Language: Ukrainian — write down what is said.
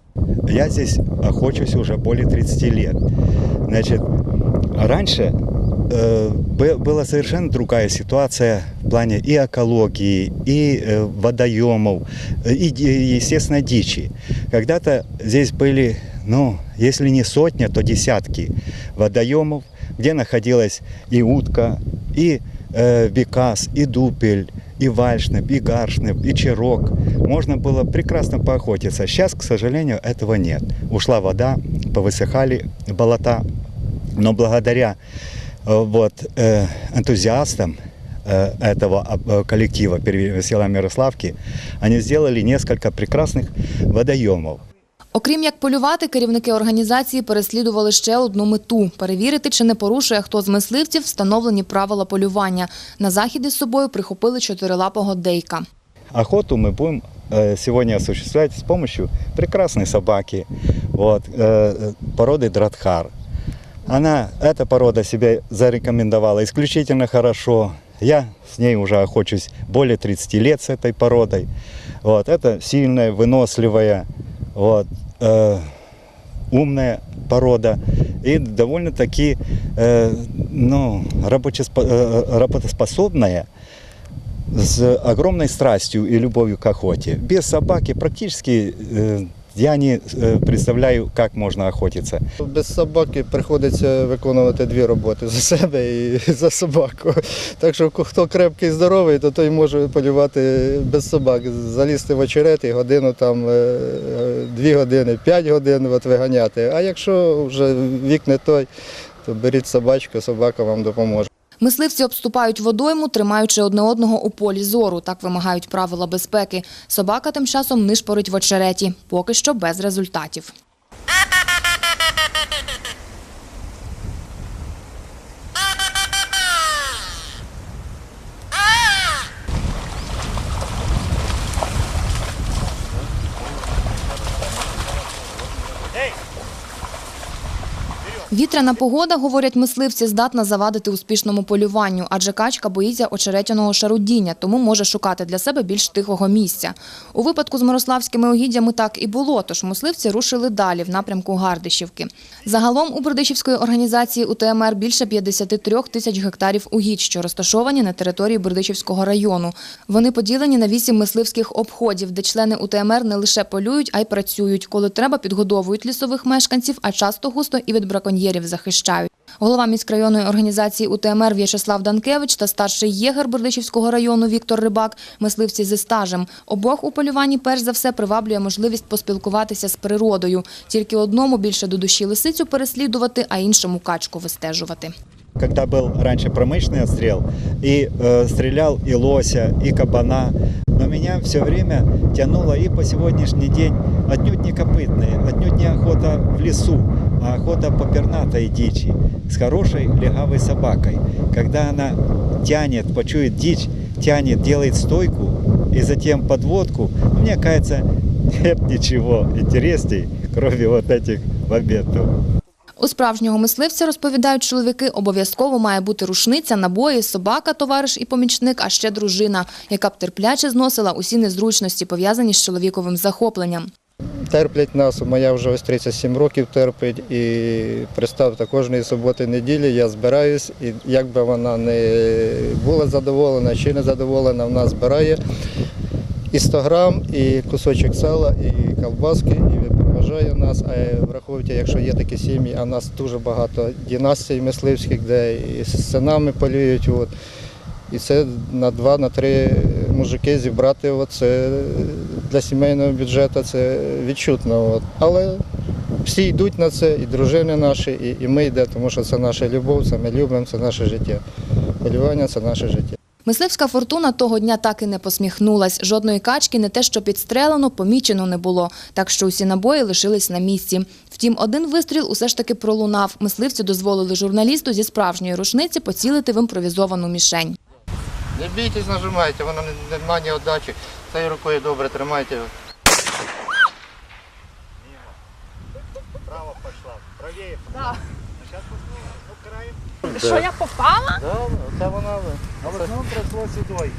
Я здесь охочусь уже более 30 лет. Значит, раньше была совершенно другая ситуация в плане и экологии, и водоемов, и, естественно, дичи. Когда-то здесь были, ну, если не сотня, то десятки водоемов, где находилась и утка, и э, бекас, и дупель, и вальшнеп, и гаршнеп, и черок. Можно было прекрасно поохотиться. Сейчас, к сожалению, этого нет. Ушла вода, повысыхали болота. Но благодаря Э, вот, э, энтузиастам э, этого коллектива села Мирославки, они сделали несколько прекрасных водоемов. Окрім як полювати, керівники організації переслідували ще одну мету перевірити, чи не порушує хто з мисливців встановлені правила полювання. На захід із собою прихопили чотирилапого дейка. Охоту ми будемо сьогодні осуществляти з допомогою прекрасної собаки, от, породи дратхар. Она, эта порода себя зарекомендовала исключительно хорошо. Я с ней уже охочусь более 30 лет с этой породой. Вот, это сильная, выносливая, вот, э, умная порода и довольно-таки э, ну, э, работоспособная с огромной страстью и любовью к охоте. Без собаки практически э, я не э, представляю, как можно охотиться. Без собаки приходиться виконувати дві роботи за себе і за собаку. Так що хто крепкий і здоровий, то той може полювати без собак. Залізти в очерет і годину там, е, дві години, п'ять годин от виганяти. А якщо вже вік не той, то беріть собачку, собака вам допоможе. Мисливці обступають водойму, тримаючи одне одного у полі зору. Так вимагають правила безпеки. Собака тим часом нишпорить в очереті. Поки що без результатів. Вітряна погода, говорять мисливці, здатна завадити успішному полюванню, адже качка боїться очеретяного шарудіння, тому може шукати для себе більш тихого місця. У випадку з мирославськими угіддями так і було, тож мисливці рушили далі в напрямку Гардишівки. Загалом у Бердичівської організації УТМР більше 53 тисяч гектарів угідь, що розташовані на території Бердичівського району. Вони поділені на вісім мисливських обходів, де члени УТМР не лише полюють, а й працюють. Коли треба, підгодовують лісових мешканців, а часто густо і від браконьєрів браконьєрів захищають. Голова міськрайонної організації УТМР В'ячеслав Данкевич та старший єгер Бердичівського району Віктор Рибак, мисливці зі стажем. Обох у полюванні перш за все приваблює можливість поспілкуватися з природою. Тільки одному більше до душі лисицю переслідувати, а іншому качку вистежувати. когда был раньше промышленный отстрел, и э, е, стрелял и лося, и кабана. Но меня все время тянуло и по сегодняшний день отнюдь не копытные, отнюдь не охота в лесу, а охота по пернатой дичи с хорошей легавой собакой. Когда она тянет, почует дичь, тянет, делает стойку и затем подводку, мне кажется, нет ничего интересней, кроме вот этих моментов. У справжнього мисливця, розповідають чоловіки, обов'язково має бути рушниця, набої, собака, товариш і помічник, а ще дружина, яка б терпляче зносила усі незручності, пов'язані з чоловіковим захопленням. Терплять нас, моя вже ось 37 років терпить і представте, кожної суботи неділі я збираюсь, і як би вона не була задоволена чи не задоволена, вона збирає і 100 грам, і кусочок сала, і колбаски, і випроважає нас. А враховуйте, якщо є такі сім'ї, а нас дуже багато династій мисливських, де і з синами полюють. От. І це на два, на три мужики зібрати це для сімейного бюджету це відчутно. От. Але всі йдуть на це, і дружини наші, і, і ми йдемо, тому що це наша любов, це ми любимо, це наше життя. Полювання це наше життя. Мисливська фортуна того дня так і не посміхнулась. Жодної качки не те, що підстрелено, помічено не було, так що усі набої лишились на місці. Втім, один вистріл усе ж таки пролунав. Мисливці дозволили журналісту зі справжньої рушниці поцілити в імпровізовану мішень. Не бійтесь, нажимайте, воно немає ні отдачі. Цією рукою добре тримайте. його. Право пішла. Правіє. Да. Зараз ну, краєм. Что, я попала? Да, це вона. А в основном прошло сюдой.